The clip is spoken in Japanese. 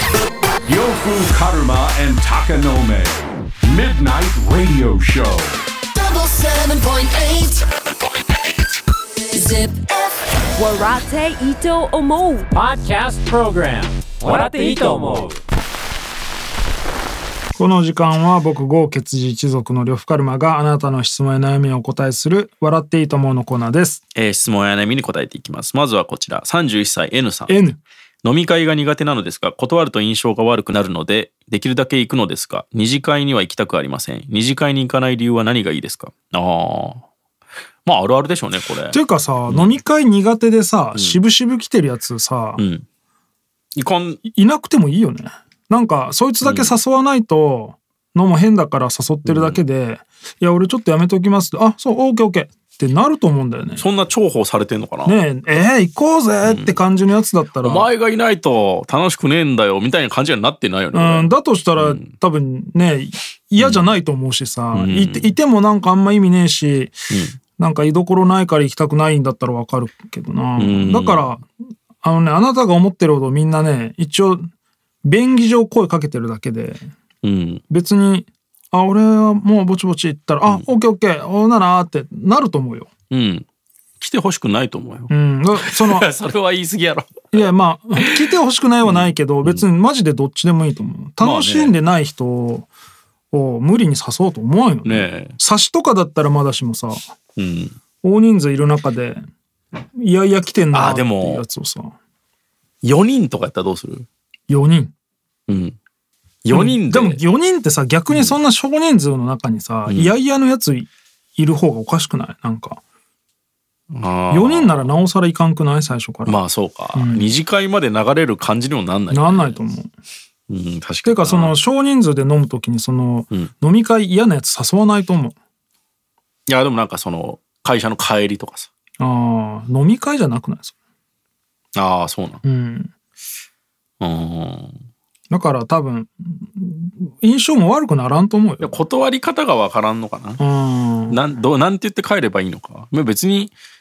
Yofu Karuma and Takanome. Midnight Radio Show. double seven point eight. Zip. Warate Ito Omo. Podcast Program 笑っていいと思うこの時間は僕豪傑寺一族の呂布カルマがあなたの質問や悩みにお答えする「笑っていいと思う」のコーナーです。えー質問や悩みに答えていきます。まずはこちら、31歳 N さん。 N 飲み会が苦手なのですが、断ると印象が悪くなるので、できるだけ行くのですが、二次会には行きたくありません。二次会に行かない理由は何がいいですかああ。まあ、あるあるでしょうね、これと。いうかさ、飲み会苦手でさ渋々来てるやつさ、うん。いかん、いなくてもいいよね。なんかそいつだけ誘わないと、のも変だから誘ってるだけで「いや俺ちょっとやめておきます」あそうオーケーオーケーってなると思うんだよね。そんな重宝されてんのかな、ねええー行こうぜって感じのやつだったら、お前がいないと楽しくねえんだよ、みたいな感じにはなってないよね。うん、だとしたら、多分ね嫌じゃないと思うしさ、いていてもなんかあんま意味ねえし、なんか居所ないから行きたくないんだったらわかるけどな、だからあのねあなたが思ってるほどみんなね一応便宜上声かけてるだけでうん。別に「あ俺はもうぼちぼち」言ったら「あオッケーオッケーおうなら」ってなると思うよ。うん。来てほしくないと思うよう。ん、だその それは言い過ぎやろ。いやまあ聞いてほしくないはないけど、別にマジでどっちでもいいと思う楽しんでない人を無理に誘おうと思うよねね差しとかだったらまだしもさえ。うん。大人数いる中でいやいや来てんなあってでいもうやつをさ4人とかやったらどうする4人うん。4人でで。も4人ってさ逆にそんな少人数の中にさ、いやいやのやついる方がおかしくないなんかあー4人ならなおさらいかんくない最初から、まあそうか、二次会まで流れる感じにもなんない、なんないと思ううん、確かていにうかその少人数で飲む時にその、飲み会嫌なやつ誘わないと思ういやでもなんかその会社の帰りとかさああ、飲み会じゃなくないですああそうなんうん。うんだから多分、印象も悪くならんと思うでよ。断り方がわからんのかなうん。なんどうなんて言って帰ればいいのかまあ別に